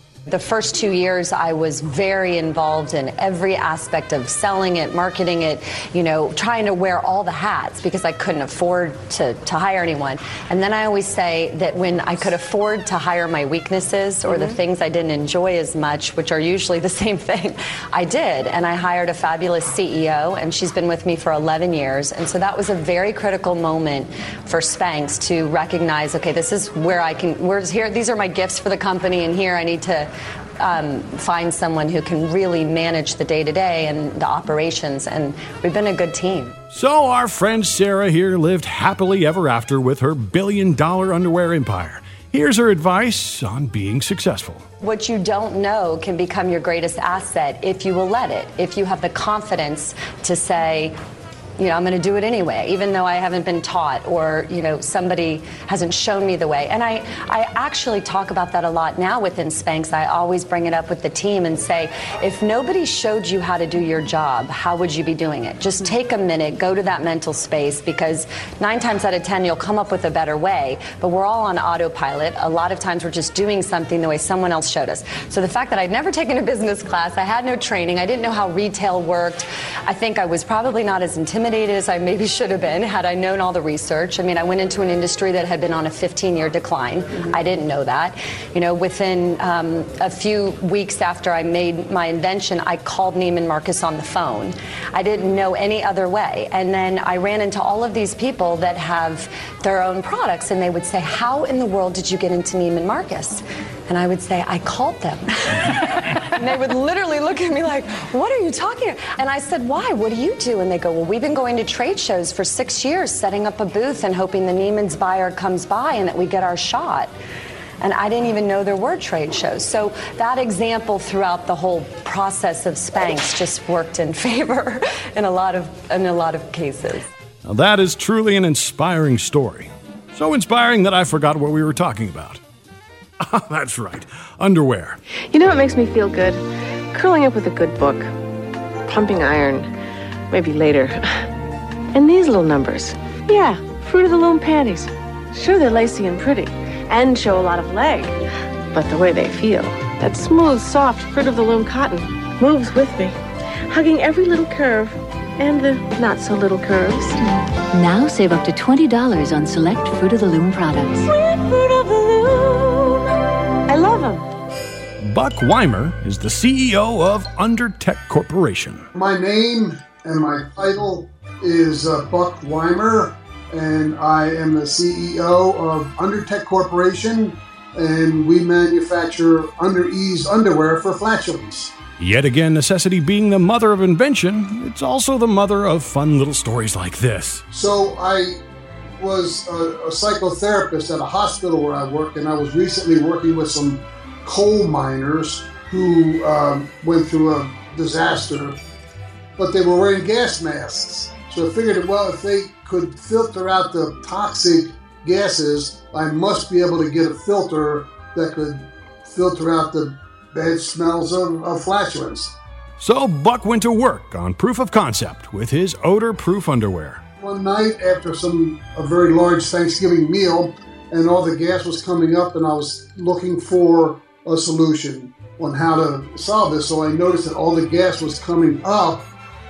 The first two years, I was very involved in every aspect of selling it, marketing it, you know, trying to wear all the hats because I couldn't afford to, to hire anyone. And then I always say that when I could afford to hire my weaknesses or mm-hmm. the things I didn't enjoy as much, which are usually the same thing, I did. And I hired a fabulous CEO, and she's been with me for 11 years. And so that was a very critical moment for Spanx to recognize okay, this is where I can, where's here, these are my gifts for the company, and here I need to um, find someone who can really manage the day to day and the operations. And we've been a good team. So, our friend Sara here lived happily ever after with her billion dollar underwear empire. Here's her advice on being successful. What you don't know can become your greatest asset if you will let it. If you have the confidence to say, you know, I'm going to do it anyway, even though I haven't been taught or, you know, somebody hasn't shown me the way. And I, I actually talk about that a lot now within Spanx. I always bring it up with the team and say, if nobody showed you how to do your job, how would you be doing it? Just take a minute, go to that mental space because nine times out of 10, you'll come up with a better way. But we're all on autopilot. A lot of times we're just doing something the way someone else showed us. So the fact that I'd never taken a business class, I had no training, I didn't know how retail worked, I think I was probably not as intimidated intimidated as I maybe should have been had I known all the research. I mean, I went into an industry that had been on a 15 year decline. Mm-hmm. I didn't know that. You know, within um, a few weeks after I made my invention, I called Neiman Marcus on the phone. I didn't know any other way. And then I ran into all of these people that have their own products, and they would say, How in the world did you get into Neiman Marcus? And I would say, I called them. and they would literally look at me like, What are you talking about? And I said, Why? What do you do? And they go, Well, we've been going to trade shows for six years, setting up a booth and hoping the Neiman's buyer comes by and that we get our shot. And I didn't even know there were trade shows. So that example throughout the whole process of Spanx just worked in favor in a lot of in a lot of cases. Now that is truly an inspiring story. So inspiring that I forgot what we were talking about. Ah, That's right, underwear. You know what makes me feel good? Curling up with a good book, pumping iron, maybe later. And these little numbers. Yeah, Fruit of the Loom panties. Sure, they're lacy and pretty, and show a lot of leg. But the way they feel, that smooth, soft Fruit of the Loom cotton, moves with me, hugging every little curve and the not so little curves. Now save up to $20 on select Fruit of the Loom products. Buck Weimer is the CEO of Undertech Corporation. My name and my title is uh, Buck Weimer, and I am the CEO of Undertech Corporation, and we manufacture Under-Ease underwear for flatulence. Yet again, necessity being the mother of invention, it's also the mother of fun little stories like this. So I was a, a psychotherapist at a hospital where I work, and I was recently working with some coal miners who um, went through a disaster, but they were wearing gas masks. So I figured, well, if they could filter out the toxic gases, I must be able to get a filter that could filter out the bad smells of, of flatulence. So Buck went to work on proof of concept with his odor proof underwear. One night after some a very large Thanksgiving meal, and all the gas was coming up, and I was looking for a solution on how to solve this. So I noticed that all the gas was coming up